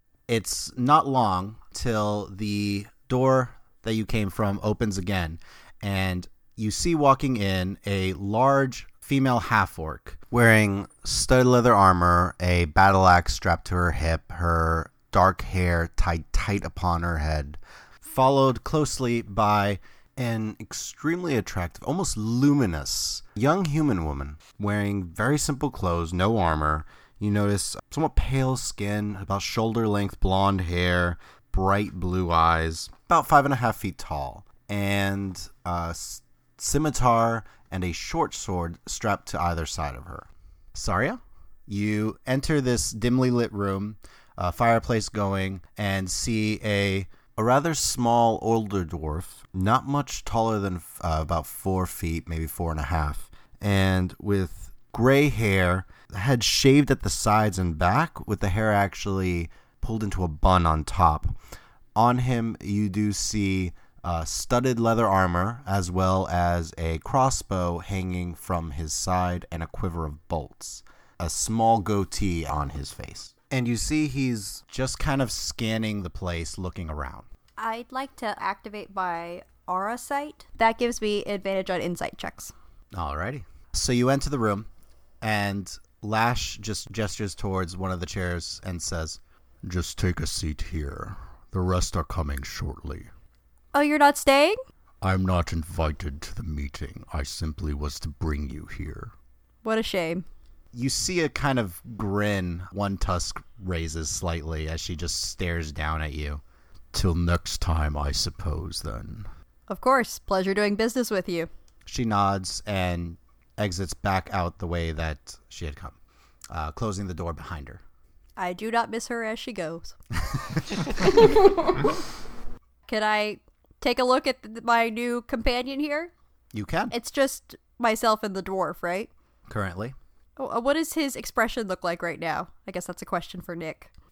It's not long till the door that you came from opens again, and you see walking in a large female half orc wearing studded leather armor, a battle axe strapped to her hip, her dark hair tied tight upon her head, followed closely by an extremely attractive, almost luminous young human woman wearing very simple clothes, no armor. You notice somewhat pale skin, about shoulder length blonde hair, bright blue eyes, about five and a half feet tall, and a scimitar and a short sword strapped to either side of her. Saria, you enter this dimly lit room, a fireplace going, and see a a rather small older dwarf, not much taller than uh, about four feet, maybe four and a half, and with gray hair, head shaved at the sides and back, with the hair actually pulled into a bun on top. On him, you do see uh, studded leather armor, as well as a crossbow hanging from his side and a quiver of bolts. A small goatee on his face. And you see he's just kind of scanning the place, looking around. I'd like to activate my aura sight. That gives me advantage on insight checks. Alrighty. So you enter the room, and Lash just gestures towards one of the chairs and says, Just take a seat here. The rest are coming shortly. Oh, you're not staying? I'm not invited to the meeting. I simply was to bring you here. What a shame. You see a kind of grin, one tusk raises slightly as she just stares down at you. Till next time, I suppose, then. Of course. Pleasure doing business with you. She nods and exits back out the way that she had come, uh, closing the door behind her. I do not miss her as she goes. Can I take a look at th- my new companion here? You can. It's just myself and the dwarf, right? Currently. Oh, uh, What does his expression look like right now? I guess that's a question for Nick.